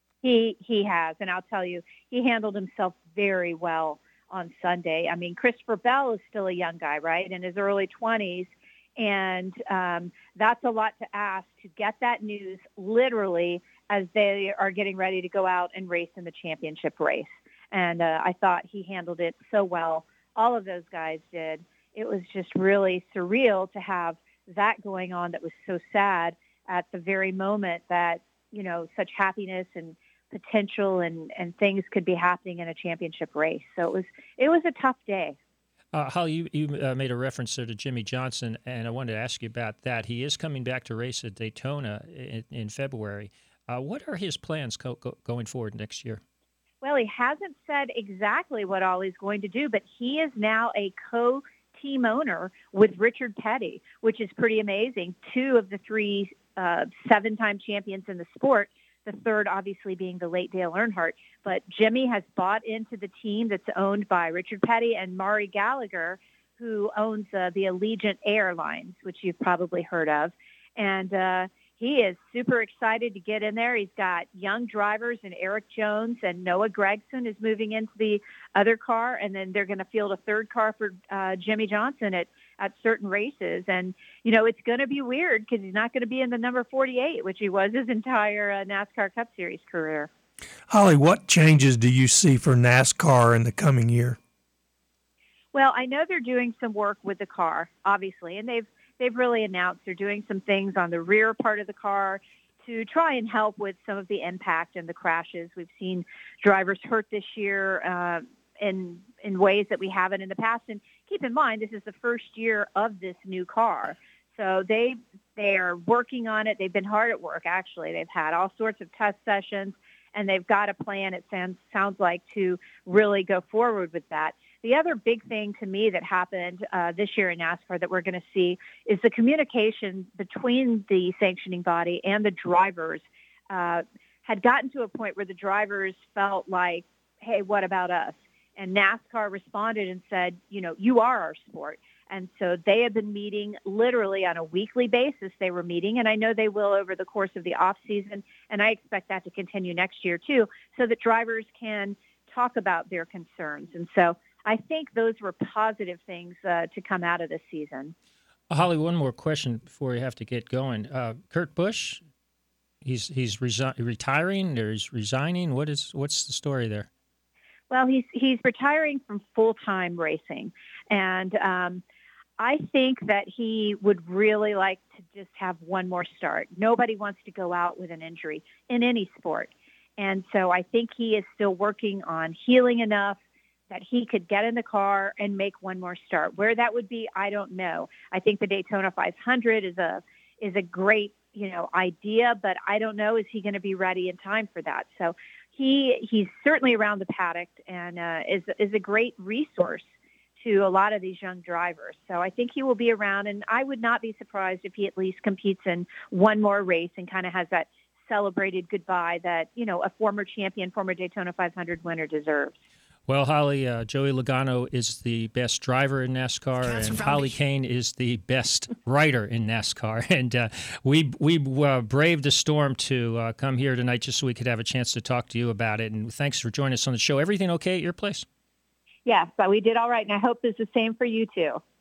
He he has, and I'll tell you, he handled himself very well on Sunday. I mean, Christopher Bell is still a young guy, right, in his early 20s, and um, that's a lot to ask to get that news literally as they are getting ready to go out and race in the championship race. And uh, I thought he handled it so well. All of those guys did. It was just really surreal to have that going on that was so sad at the very moment that, you know, such happiness and potential and, and things could be happening in a championship race. So it was it was a tough day. Uh, Holly, you, you uh, made a reference to Jimmie Johnson, and I wanted to ask you about that. He is coming back to race at Daytona in, in February. Uh, what are his plans co- co- going forward next year? Well, he hasn't said exactly what all he's going to do, but he is now a co team owner with Richard Petty, which is pretty amazing. Two of the three uh, seven time champions in the sport, the third obviously being the late Dale Earnhardt. But Jimmie has bought into the team that's owned by Richard Petty and Maury Gallagher, who owns uh, the Allegiant Airlines, which you've probably heard of. And uh, he is super excited to get in there. He's got young drivers and Erik Jones and Noah Gragson is moving into the other car, and then they're going to field a third car for uh, Jimmie Johnson at at certain races. And you know, it's going to be weird because he's not going to be in the number 48, which he was his entire uh, NASCAR Cup Series career. Holly, what changes do you see for NASCAR in the coming year? Well, I know they're doing some work with the car, obviously, and they've they've really announced they're doing some things on the rear part of the car to try and help with some of the impact and the crashes. We've seen drivers hurt this year uh, in in ways that we haven't in the past. And keep in mind, this is the first year of this new car, so they they are working on it. They've been hard at work. Actually, they've had all sorts of test sessions, and they've got a plan. It sounds sounds like to really go forward with that. The other big thing to me that happened uh, this year in NASCAR that we're going to see is the communication between the sanctioning body and the drivers uh, had gotten to a point where the drivers felt like, hey, what about us? And NASCAR responded and said, you know, you are our sport. And so they have been meeting literally on a weekly basis. They were meeting, and I know they will over the course of the off season. And I expect that to continue next year too, so that drivers can talk about their concerns. And so I think those were positive things uh, to come out of this season. Holly, one more question before we have to get going. Uh, Kurt Busch, he's he's resi- retiring or he's resigning. What is what's the story there? Well, he's he's retiring from full time racing, and um, I think that he would really like to just have one more start. Nobody wants to go out with an injury in any sport, and so I think he is still working on healing enough that he could get in the car and make one more start. Where that would be, I don't know. I think the Daytona 500 is a is a great you know idea, but I don't know is he going to be ready in time for that. So he he's certainly around the paddock and uh, is is a great resource to a lot of these young drivers. So I think he will be around, and I would not be surprised if he at least competes in one more race and kind of has that celebrated goodbye that you know a former champion, former Daytona 500 winner deserves. Well, Holly, uh, Joey Logano is the best driver in NASCAR, Cancer and Holly Kane is the best writer in NASCAR. And uh, we we uh, braved the storm to uh, come here tonight just so we could have a chance to talk to you about it. And thanks for joining us on the show. Everything okay at your place? Yes, but we did all right, and I hope it's the same for you too.